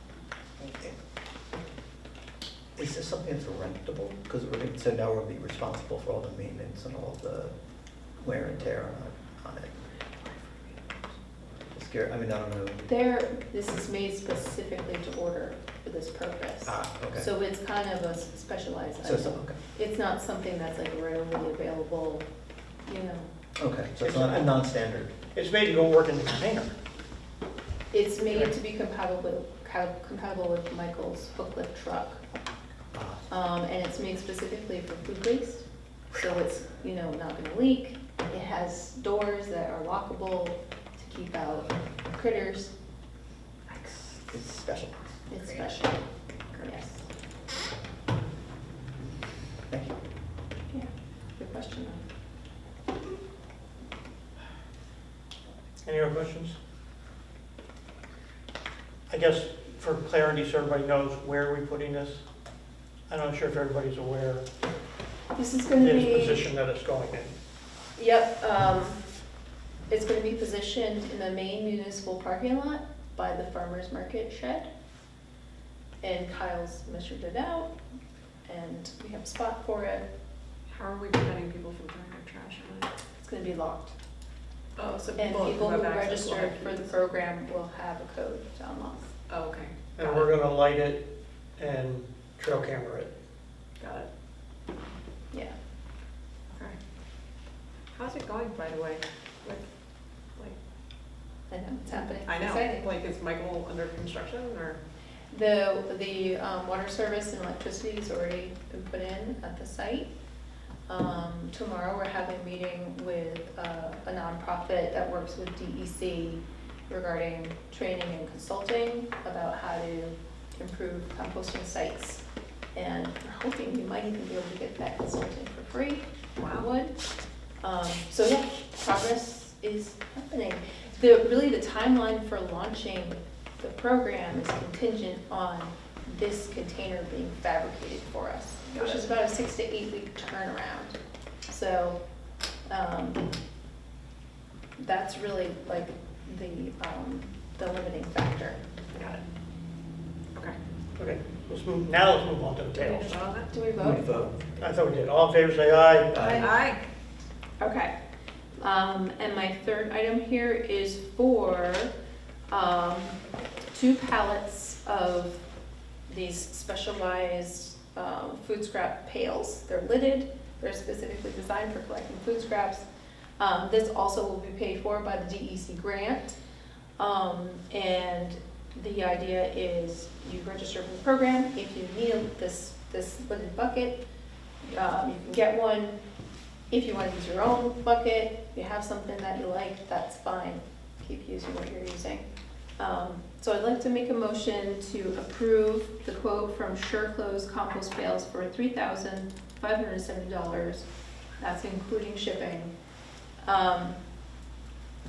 this something that's rentable? Because we're, gonna- so now we'll be responsible for all the maintenance and all the wear and tear on, on it. It's scary, I mean, I don't know. There, this is made specifically to order for this purpose. Ah, okay. So it's kind of a s- specialized So, it's- item. okay, It's not something that's like readily available, you know. okay, so it's not a non-standard. It's made to go work in the container. It's made to be compatible with, co- compatible with Michael's hook lift truck. Ah, Um, and it's made specifically for food waste, so it's, you know, not gonna leak. It has doors that are lockable to keep out critters. It's special. It's Great. special, yes. Thank you. Yeah, good question. though. Any other questions? I guess for clarity, so everybody knows where we're putting this. I'm not sure if everybody's aware This is of gonna the be, position that it's going in. yep, um, it's gonna be positioned in the main municipal parking lot by the farmer's market shed. And Kyle's measured it out, and we have a spot for it. How are we preventing people from throwing their trash in it? It's gonna be locked. Oh, so And people who have access register to lock for the keys. program will have a code to unlock. Oh, okay. And Got we're it. gonna light it and trail camera it. Got it. Yeah. Okay. How's it going, by the way? Like, like, I know, it's happening. I know, Exciting. like, is Michael under construction or? The, the um, water service and electricity has already been put in at the site. Um, Tomorrow, we're having a meeting with uh, a nonprofit that works with DEC regarding training and consulting about how to improve composting sites. And we're hoping we might even be able to get that consulting for free. I would. Um, so yeah, progress is happening. The, really the timeline for launching the program is contingent on this container being fabricated for us, Got which it. is about a six to eight week turnaround. So, um, that's really like the, um, the limiting factor. Got it. Okay. Okay, let's move, now let's move on to the Did we tails. just vote on that? Do we We vote? vote. I thought we did. All in favor, say aye. Aye. Aye. Okay. Um, and my third item here is for, um, two pallets of these specialized, um, food scrap pails. They're lidded, they're specifically designed for collecting food scraps. Um, this also will be paid for by the DEC grant. Um, and the idea is you register for the program, if you need this, this lidded bucket, um, you can get one, if you want to use your own bucket, you have something that you like, that's fine. Keep using what you're using. Um, So I'd like to make a motion to approve the quote from Sureclose Compost Bales for three thousand five hundred and seventy dollars. That's including shipping. Um,